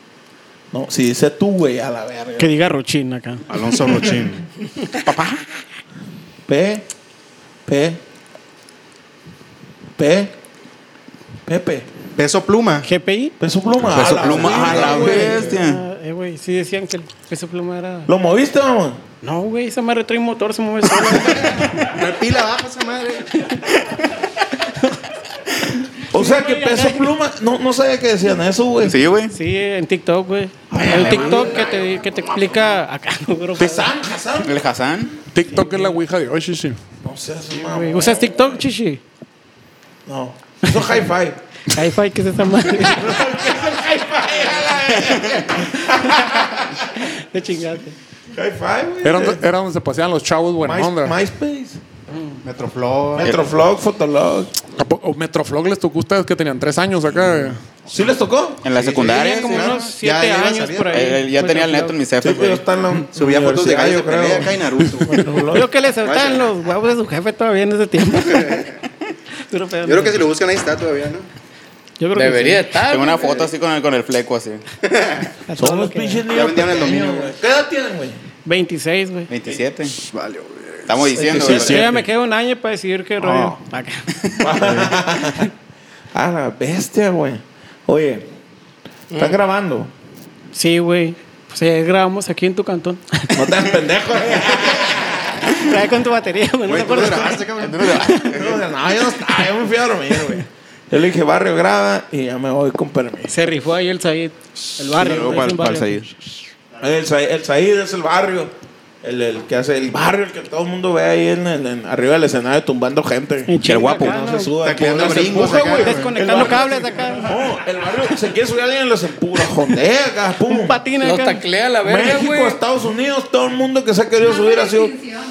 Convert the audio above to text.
No, si dice tú, güey, a la verga. Que diga Rochín acá. Ah. Alonso Rochín. P. P. P. Pepe. Peso pluma. GPI. Peso pluma. A Peso la pluma. A verga, la Ah, güey. bestia. Ah, eh, güey, sí decían que el peso pluma era. ¿Lo moviste, mamá? No, güey, esa madre trae un motor, se mueve solo. Pila baja esa madre. O sea que peso pluma. No, no sabía que decían eso, güey. Sí, güey. sí, en TikTok, güey. El TikTok que te, que te explica acá, no, bro. Sam, Hassan. El Hassan. TikTok es la ouija de hoy, sí, sí. No seas mamá. Güey, ¿Usas TikTok, chichi? No. Eso es hi-fi. Hi-Fi, ¿qué es esa madre? Te chingaste. Hi-fi, güey. Era donde, era donde se paseaban los chavos buena My- onda. MySpace. Metroflor. Metroflog, Fotolog. ¿A po- o Metroflog les tocó a ustedes que tenían tres años acá. ¿Sí les tocó? En la secundaria. Tenía como claro. unos siete Ya, ya iba años saliendo. por ahí. Eh, ya tenía el neto en mi Sí, cefa, pero güey. está en la Subía fotos de gallos de universidad, pelea acá y Naruto. güey. Yo Fotolog. Creo que le saltaban los huevos de su jefe todavía en ese tiempo. Yo creo que si lo buscan ahí está todavía, ¿no? Yo creo que Debería sí. estar. Tengo una güey. foto así con el, con el fleco así. A todo Son lo los que da. pinches niños. Ya vendían el pequeños, dominio, güey. ¿Qué edad tienen, güey? 26, güey. 27. Vale, güey. Estamos diciendo, güey. Yo ya me quedo un año para decidir qué rollo. Ah, Acá. A la bestia, güey. Oye, ¿están grabando? Sí, güey. Pues ya grabamos aquí en tu cantón. No te hagas pendejo. Trae con tu batería, güey. No te Güey, tú lo acuerdas. grabaste, cabrón. No, no, yo no estaba, yo me fui a dormir, güey. Yo le dije, barrio, graba y ya me voy con permiso. Se rifó ahí el Said. El Y barrio. luego le dicen para- para barrio. salir. El, Sa- el Said es el barrio. El, el que hace el barrio, el que todo el mundo ve ahí en, en- en- arriba del escenario tumbando gente. En Chihuahua, guapo. acá, No ¿no? se suba. Tacleando no se gringos empuja, Pues acá, güey. güey. El Desconectando barrio- cables acá. No, el barrio se quiere subir alguien y los empuja. Jondea acá, pum. Un patín Los acá. taclea a la verga, México, güey. Estados Unidos, todo el mundo que se ha querido subir ha sido,